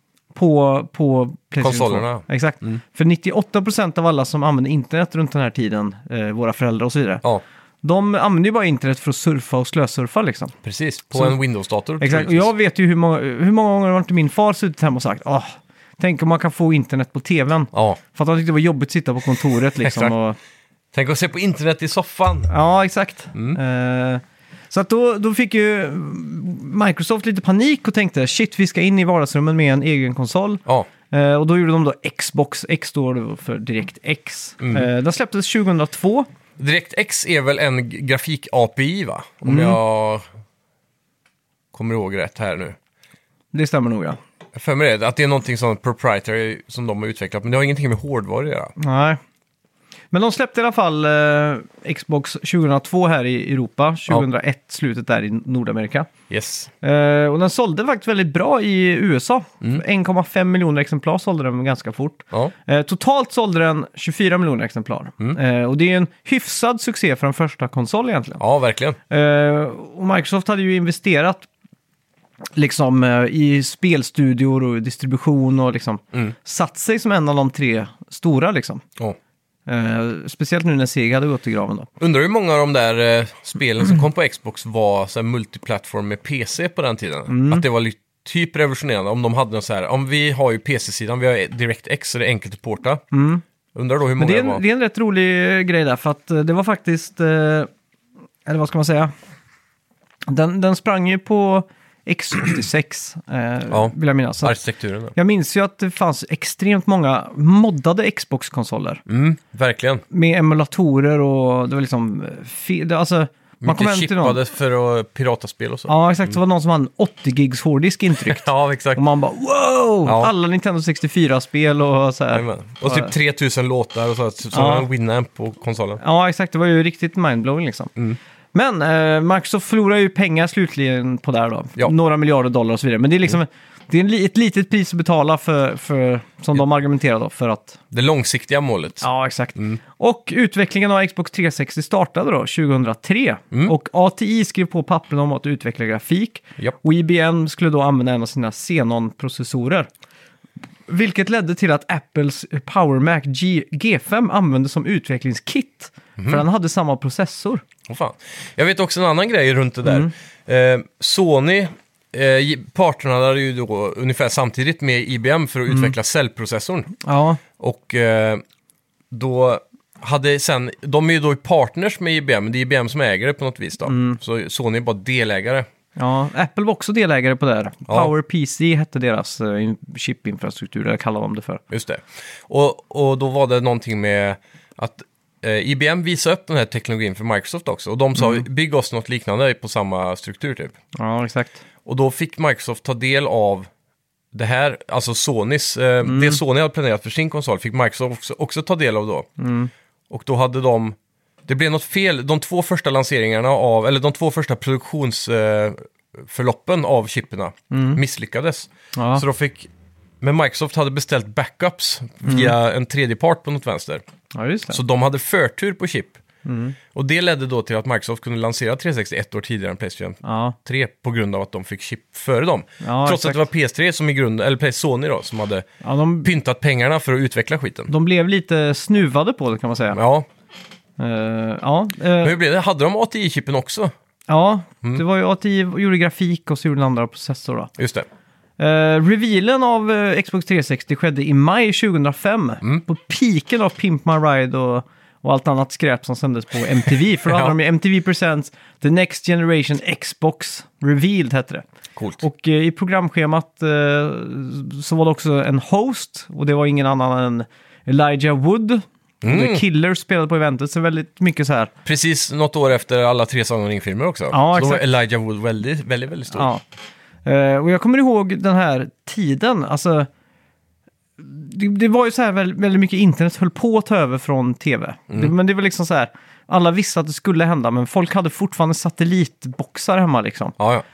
på, på Playstation Konsolerna. 2. Exakt. För 98% av alla som använde internet runt den här tiden, eh, våra föräldrar och så vidare, Ja, de använde ju bara internet för att surfa och slösurfa liksom. precis. På Så- en Windows-dator. Exakt, och troligtvis. jag vet ju hur många, hur många gånger har inte min far suttit hemma och sagt Åh, tänk om man kan få internet på tvn. Ja. För att han tyckte det var jobbigt att sitta på kontoret liksom. Exakt. och, Tänk att se på internet i soffan. ja, exakt. Mm. Eh, så att då, då fick ju Microsoft lite panik och tänkte shit, vi ska in i vardagsrummen med en egen konsol. Ja, Eh, och då gjorde de då Xbox, X står då för direkt X. Eh, den släpptes 2002. DirectX är väl en g- grafik-API va? Om Mm. jag kommer ihåg rätt här nu. Det stämmer nog ja. Jag för mig det, att det är någonting som proprietary som de har utvecklat, men det har ingenting med hårdvara att göra. Nej. Men de släppte i alla fall eh, Xbox 2002 här i Europa, 2001 slutet där i Nordamerika. Yes. Eh, och den sålde faktiskt väldigt bra i USA. 1,5 miljoner exemplar sålde den ganska fort. Ja, Eh, totalt sålde den 24 miljoner exemplar. Eh, och det är en hyfsad succé för en första konsol egentligen. ja verkligen. Eh, och Microsoft hade ju investerat liksom, eh, i spelstudior och distribution och liksom, Mm. satt sig som en av de tre stora. Liksom. Ja. Eh, speciellt nu när Sega hade gått i graven då. Undrar hur många av de där eh, spelen som kom på Xbox var så här, multiplattform med PC på den tiden. Mm. Att det var li- typ revolutionerande om de hade något så här, om vi har ju PC-sidan, vi har DirectX så det är enkelt att porta. Undrar då hur Mm. Men många det det, är, var. en, det är en rätt rolig eh, grej där, för att eh, det var faktiskt, eh, eller vad ska man säga, den, den sprang ju på X86, eh, Ja. vill jag minnas. Så att Arkitekturen. då. Jag minns ju att det fanns extremt många moddade Xbox-konsoler Mm, verkligen. med emulatorer och det var liksom, eh, fe- det, alltså, man kom Mycket hem till någon. chippade för att pirata spel och så. Ja, exakt. Så var det någon som hade en 80 gigs hårddisk intryckt. Ja, exakt. och man bara wow! Ja. Alla Nintendo 64-spel och så här. Jajamän. Och typ 3000 låtar och så, så så Ja. en Winamp på konsolen. Ja, exakt. Det var ju riktigt mindblowing liksom. Mm. Men eh, Microsoft förlorar ju pengar slutligen på det här då. Ja. Mm. Några miljarder dollar och så vidare. Men det är liksom det är en li- ett litet pris att betala för, för som de argumenterar då, för att... Det långsiktiga målet. Ja, exakt. Och utvecklingen av Xbox 360 startade då 2003. Mm. Och ATI skrev på pappren om att utveckla grafik. Japp. Och IBM skulle då använda en av sina Xenon-processorer. Vilket ledde till att Apples Power Mac G- G5 användes som utvecklingskit. Mhm. För den hade samma processor. Åh, fan. Jag vet också en annan grej runt det där. Mm. Eh, Sony, eh, ge- parterna där är ju då ungefär samtidigt med IBM för att Mm. utveckla cellprocessorn. Ja, Och eh, då hade sen, de är ju då partners med IBM, men det är IBM som äger det på något vis då. Mm. Så Sony är bara delägare. ja. Apple var också delägare på det här. Ja. Power PC hette deras eh, in- chipinfrastruktur, eller kallar de det för. Just det. Och, och då var det någonting med att eh, IBM visade upp den här teknologin för Microsoft också. Och de sa, bygg oss något liknande på samma struktur typ. Ja, exakt. Och då fick Microsoft ta del av det här, alltså Sonys, eh, det Sony hade planerat för sin konsol fick Microsoft också, också ta del av då. Och då hade de, det blev något fel, de två första lanseringarna av, eller de två första produktionsförloppen eh, förloppen av chipperna misslyckades. Ja. Så de fick, men Microsoft hade beställt backups via en tredjepart på något vänster. Mm. Ja, Mm. just det. Så de hade förtur på chip. Och det ledde då till att Microsoft kunde lansera 360 ett år tidigare än Playstation Ja. 3 på grund av att de fick chip före dem. Ja, Trots exakt. att det var PS3 som i grund, eller PS Sony då, som hade Ja, de, pyntat pengarna för att utveckla skiten. de blev lite snuvade på det kan man säga. Ja, Eh, ja, eh, men hur Mm. blev det? Hade de ATI-chippen också? ja det var ju ATI gjorde grafik och så gjorde den andra processor. Då. Just det. Eh, revealen av eh, Xbox 360 skedde i maj 2005 Mm. på piken av Pimp My Ride och, och allt annat skräp som sändes på MTV. För då hade Ja. de ju MTV Presents The Next Generation Xbox Revealed hette det. Coolt. Och eh, i programschemat eh, så var det också en host och det var ingen annan än Elijah Wood. The Killer spelade på eventet, så väldigt mycket så här. Precis något år efter alla tre Sagan om ringen-filmer också. Ja, så då var exakt. Elijah Wood väldigt, väldigt, väldigt stor. Ja. Eh, och jag kommer ihåg den här tiden, alltså. Det, det var ju så här väldigt, väldigt mycket internet höll på att ta över från tv. Det, men det var liksom så här, alla visste att det skulle hända, men folk hade fortfarande satellitboxar hemma liksom. Ja,